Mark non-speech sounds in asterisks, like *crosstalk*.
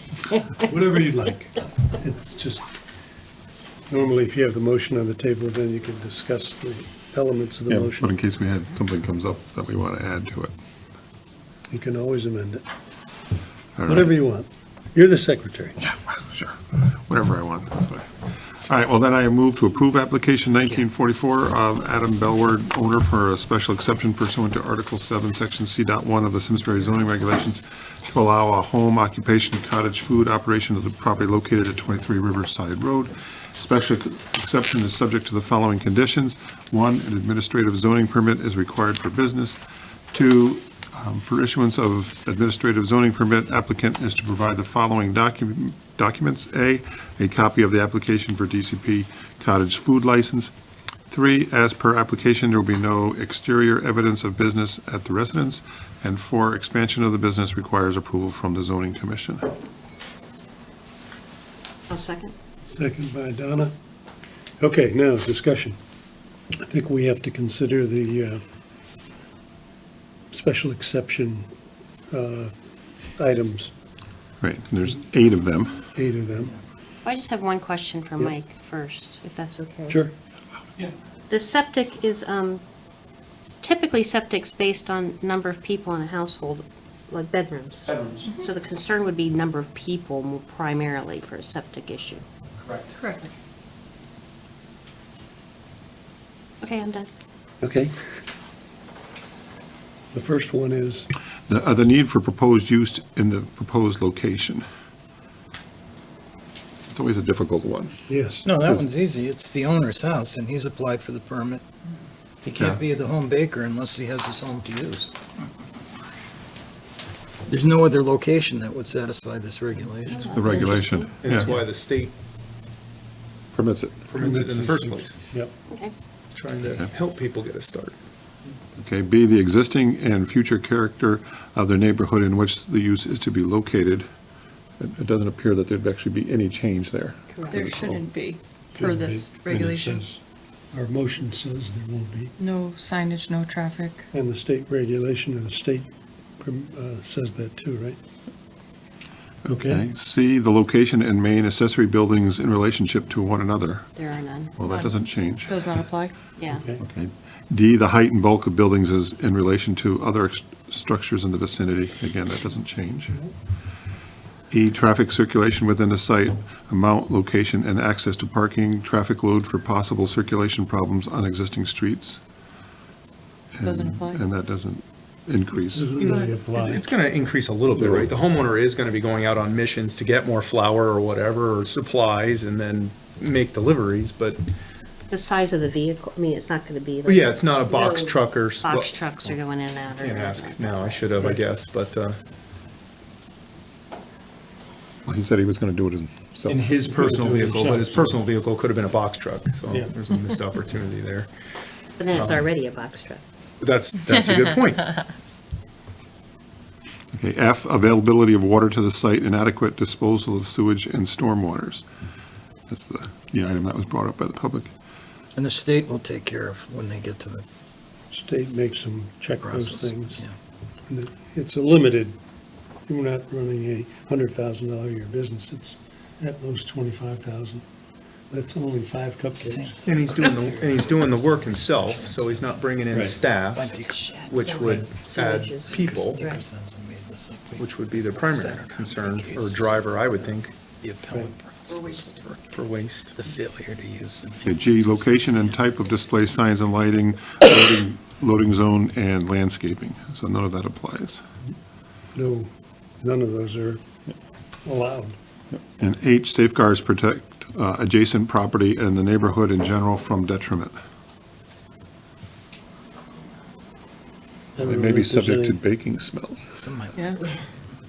Whatever you'd like. It's just, normally if you have the motion on the table, then you can discuss the elements of the Yeah, But in motion. case we had, something comes up that we want to add to it. You can always amend it, All right. whatever you want. You're the secretary. Yeah, well, sure, whatever I want, that's fine. All right, well, then I move to approve application 1944 of Adam Bellward, owner for a special exception pursuant to Article 7, Section C. Dot One of the Simsbury zoning regulations to allow a home occupation cottage food operation of the property located at 23 Riverside Road. Special exception is subject to the following conditions. One, an administrative zoning permit is required for business. Two, um, For issuance of administrative zoning permit, applicant is to provide the following docu- documents. A, a copy of the application for DCP cottage food license. Three, as per application, there will be no exterior evidence of business at the residence. And four, expansion of the business requires approval from the zoning commission. I'll second. Second by Donna. Okay, now, discussion. I think we have to consider the uh, special exception uh, items, Right, and there's eight of them. eight of them. I just have one question for Yeah. Mike first, if that's okay. Sure. The septic is, um, typically septic's based on number of people in a household, like bedrooms. Bedrooms, So the concern would be number of people mo- primarily for a septic issue. correct. Correct. Okay, I'm done. Okay. The first one is, The, uh, the need for proposed use in the proposed location. It's always a difficult one. yes. No, that one's easy. It's the owner's house, and he's applied for the permit. He can't be the home baker unless he has his home to use. There's no other location that would satisfy this regulation. The regulation, And it's yeah, why the state permits it. permits it in the first place, Okay. trying to help people get a start. Okay, B, the existing and future character of the neighborhood in which the use is to be located. It it doesn't appear that there'd actually be any change there. There shouldn't be, per this And it regulation. says- Our motion says there won't be, No signage, no traffic. and the state regulation, and the state perm- uh, says that too, right? Okay, C, the location and main accessory buildings in relationship to one another. There are none, Well, that doesn't change. Does not apply. yeah. okay, Okay. D, the height and bulk of buildings is in relation to other ex- structures in the vicinity. Again, that doesn't change. E, traffic circulation within the site, amount, location, and access to parking, traffic load for possible circulation problems on existing streets. And- Doesn't apply. And that doesn't increase. doesn't really apply. It's going to increase a little bit, right? The homeowner is going to be going out on missions to get more flour or whatever, or supplies, and then make deliveries, but, The size of the vehicle, I mean, it's not gonna be. but yeah, it's not a box No truck or. Box trucks are going in and out. or Can't ask whatnot. now, I should have, I guess, but uh, He said he was going to do it himself. in his personal vehicle, but his personal vehicle could have been a box truck, so Yeah. there's a missed opportunity there. But then it's already a box truck. But That's, that's a good *laughs* point. Okay, F, availability of water to the site, inadequate disposal of sewage and stormwaters. That's the, the item that was brought up by the public. And the state will take care of when they get to the State makes them check those process. things. Yeah. And it- It's a limited, you're not running a hundred thousand dollar a year business, it's at most twenty-five thousand. That's only five Same cupcakes. thing. And he's doing, the and he's doing the work himself, so he's not bringing in Right. staff, which would add Sewages. people, Dickinson made this up. We- which would be the primary concern, or driver, I would think, The appellate process for for waste. the failure to use. the- Okay, G, location and type of display signs and lighting, loading- loading zone and landscaping. So none of that applies. No, none of those are allowed. And H, safeguards protect uh, adjacent property and the neighborhood in general from detriment. I don't It know may be if there's subject to any- baking smells. Some might- Yeah.